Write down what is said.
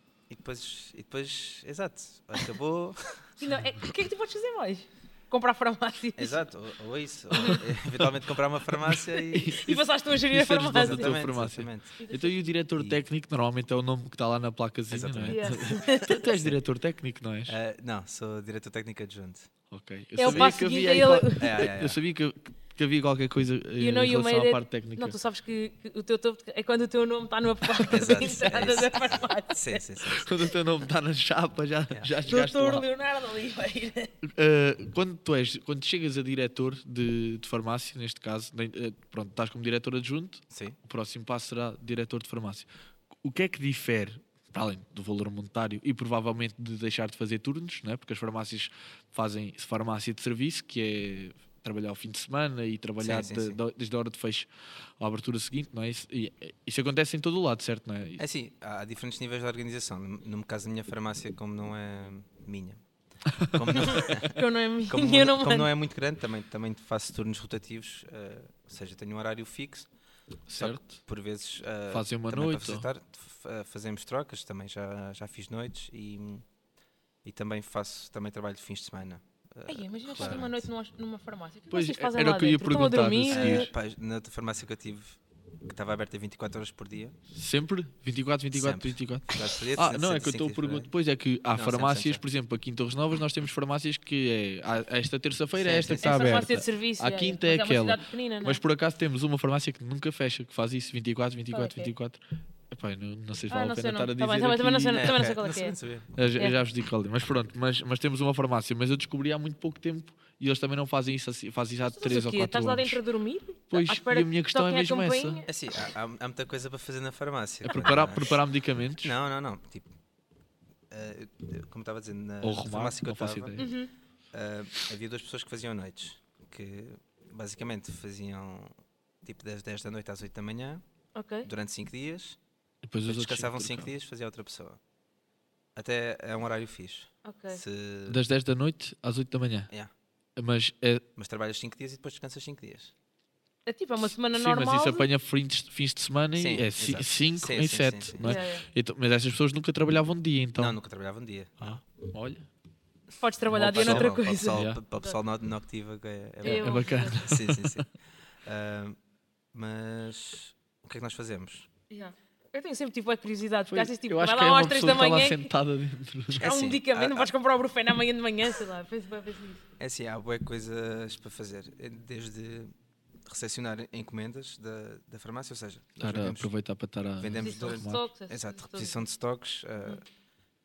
e depois, e depois exato, acabou, E não, é- O que é que tu podes fazer mais? Comprar farmácias. exato, ou, ou isso, ou eventualmente comprar uma farmácia e... E passaste a gerir a Isso é ajudar farmácia. da tua farmácia. exatamente. Então, e o diretor E- técnico, normalmente é o nome que está lá na placazinha, não é? Yeah. tu, tu és diretor técnico, não és? Ah, não, sou diretor técnico adjunto. Ok. É o passo seguinte. aí ele- qual- É, é, é. Eu sabia que, que havia qualquer coisa eh, You em know you relação made à it. parte técnica. é- Não, tu sabes que, que o teu topo é quando o teu nome está numa placa Exato, de é entrada isso. da farmácia. Sim, sim, sim. Quando o teu nome está na chapa, já, já chegaste Doutor lá. Leonardo Oliveira. Uh, quando tu és, quando chegas a diretor de, de farmácia, neste caso, nem- eh, pronto, estás como diretor adjunto, Sim. o próximo passo será diretor de farmácia. O que é que difere, para além do valor monetário e provavelmente de deixar de fazer turnos, né? porque as farmácias fazem farmácia de serviço, que é trabalhar ao fim de semana e trabalhar sim, da- sim. da- desde a hora de fecho à abertura seguinte, não é? Isso, e- isso acontece em todo o lado, certo? Não é? É assim, há diferentes níveis de organização. No- No caso da minha farmácia, como não é minha, como não, Que eu não é minha, como, eu não, não como mando. não é muito grande, também, também faço turnos rotativos, eh, ou seja, tenho um horário fixo, só que certo? por vezes eh, Fazem uma também para noite, ou- facilitar, f- eh, fazemos trocas, também já, já fiz noites e, e também faço também trabalho de fins de semana. Ai, imagina passar Claramente. uma noite numa, numa farmácia. O que Pois, vocês fazem era lá o que eu ia dentro? Estão a perguntar a dormir? seguir. Eh, pá, na outra farmácia que eu tive, que estava aberta 24 horas por dia, Sempre? 24, 24, Sempre. 24? já seria Ah, de não, é 105 que eu estou a dias por perguntar. ano. Pois é que há Não, sim, sim, farmácias, sim. por exemplo, aqui em Torres Novas nós temos farmácias que é à- esta terça-feira é Sim, esta sim, que está sim. aberta. Farmácia de serviço, à é, quinta mas é é uma aquela. cidade pequenina, não é? Mas por acaso temos uma farmácia que nunca fecha, que faz isso 24, 24, é que é? 24. Epá, não, não sei se Ah, vale a não sei pena estar a o nome. dizer Tá bem, tá bem, também não sei o aqui- nome. Também não sei Ok, qual é não que sei, é. não sabia. eu já, eu É. já vos digo qual é. Mas pronto, mas, mas temos uma farmácia. Mas eu descobri há muito pouco tempo e eles também não fazem isso assim, fazem isso há Tu Estás 3 o ou quê? 4 anos. Estás lá dentro a dormir? Pois, À espera e a minha que questão é toquem a mesmo essa. campainha? É Assim, há, há, há muita coisa para fazer na farmácia. É Preparar, preparar medicamentos? Não, não, não. Tipo, eh, eu- eu- como estava a dizer, na, Ou na arrumar? farmácia que eu Não faço estava, ideia. Uhum. eh, havia duas pessoas que faziam noites. Que basicamente faziam tipo das 10 da noite às 8 da manhã, Ok. durante 5 dias. Depois os Depois outros descansavam cinco 5 trocavam. dias, fazia outra pessoa. Até é um horário fixe. Ok. Se- Das 10 da noite às 8 da manhã. Yeah. Mas é, Mas trabalhas 5 dias e depois descansas 5 dias. É tipo, é uma semana Sim, normal. mas isso de- apanha fins de, fins de semana e Sim, é exato. 5 Sim, em sim, sim, 7. sim. Yeah, yeah. Mas essas pessoas nunca trabalhavam de dia, então. Não, nunca trabalhava um dia. Ah, olha, Podes trabalhar dia Para o noutra pessoal- coisa. Para o Yeah. pessoal, para o pessoal no- noctiva que é, é Eu- é bacana. sim, sim, sim. Ah, mas o que é que nós fazemos? Yeah. Eu tenho sempre tipo a curiosidade, porque às vezes tipo, Eu acho vai que é lá uma às 3 pessoa da que está lá manhã que sentada dentro. É há um assim, medicamento, "Ah, não há- podes comprar o Brufen amanhã de manhã, sei lá. Penso bem, penso nisso. É assim, há boas coisas para fazer. eh, Desde recepcionar encomendas da, da farmácia, ou seja, nós Estar a vendemos, aproveitar para estar a. vendemos Reposição de durante- stocks, essas Exato, coisas reposição de estoques. ah,